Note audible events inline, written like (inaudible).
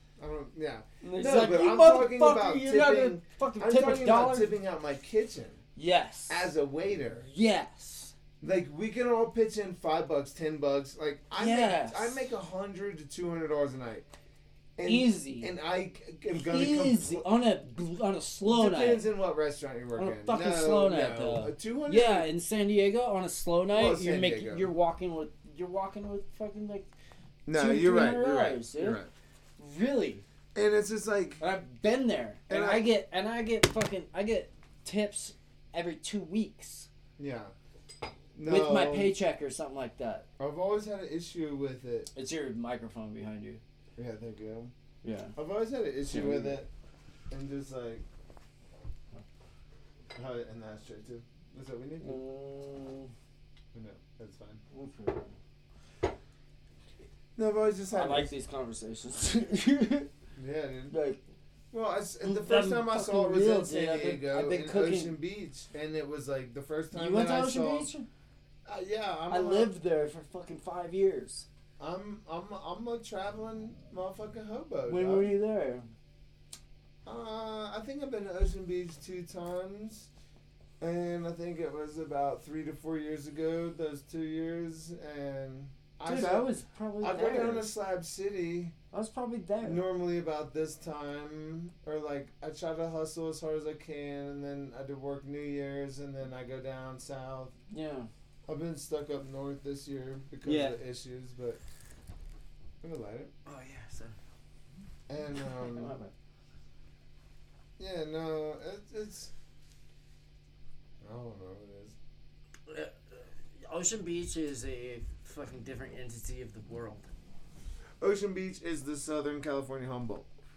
I don't, yeah, No, like, but I'm talking about you're not tipping- fucking I'm tip a talking dollar. about tipping out my kitchen yes. as a waiter. yes. Like we can all pitch in five bucks, ten bucks. Like I Yes. make I make a hundred to two hundred dollars a night. And, Easy. And I am gonna Easy compl- on a on a slow Depends night. Depends in what restaurant you work On a in. fucking no, slow night, though. Two hundred. Yeah, in San Diego on a slow night, Well, you're making Diego. you're walking with you're walking with fucking like No, two, you're right. $300, You're right. dude. You're right. really. And it's just like And I've been there, and, And I, I- get and I get fucking I get tips every two weeks yeah. No, with my paycheck or something like that. I've always had an issue with it. It's your microphone behind you. Yeah, thank you. Go. Yeah. I've always had an issue Yeah. with it, and just like, how and that's true too. Is that we need? Mm, no, that's fine. okay. No, I've always just had. I like these conversations. (laughs) Yeah, dude. (laughs) like Well, I the first time I saw it was real, in San dude. I've been- Diego I've been in cooking- Ocean Beach, and it was like the first time you went to I Ocean saw. Beach? Uh, yeah, I'm I a- lived there for fucking five years. I'm I'm I'm a traveling motherfucking hobo. when dog. were you there? Uh, I think I've been to Ocean Beach two times, and I think it was about three to four years ago. Those two years, and I, Dude, saw- I was probably I go there. down to Slab City I was probably there. normally about this time, or like I try to hustle as hard as I can, and then I do work New Year's, and then I go down south. Yeah. I've been stuck up north this year because Yeah. of the issues, but I'm gonna light it. Oh yeah. So. And (laughs) um, yeah, no, it's it's. I don't know what it is. Ocean Beach is a fucking different entity of the world. Ocean Beach is the Southern California Humboldt.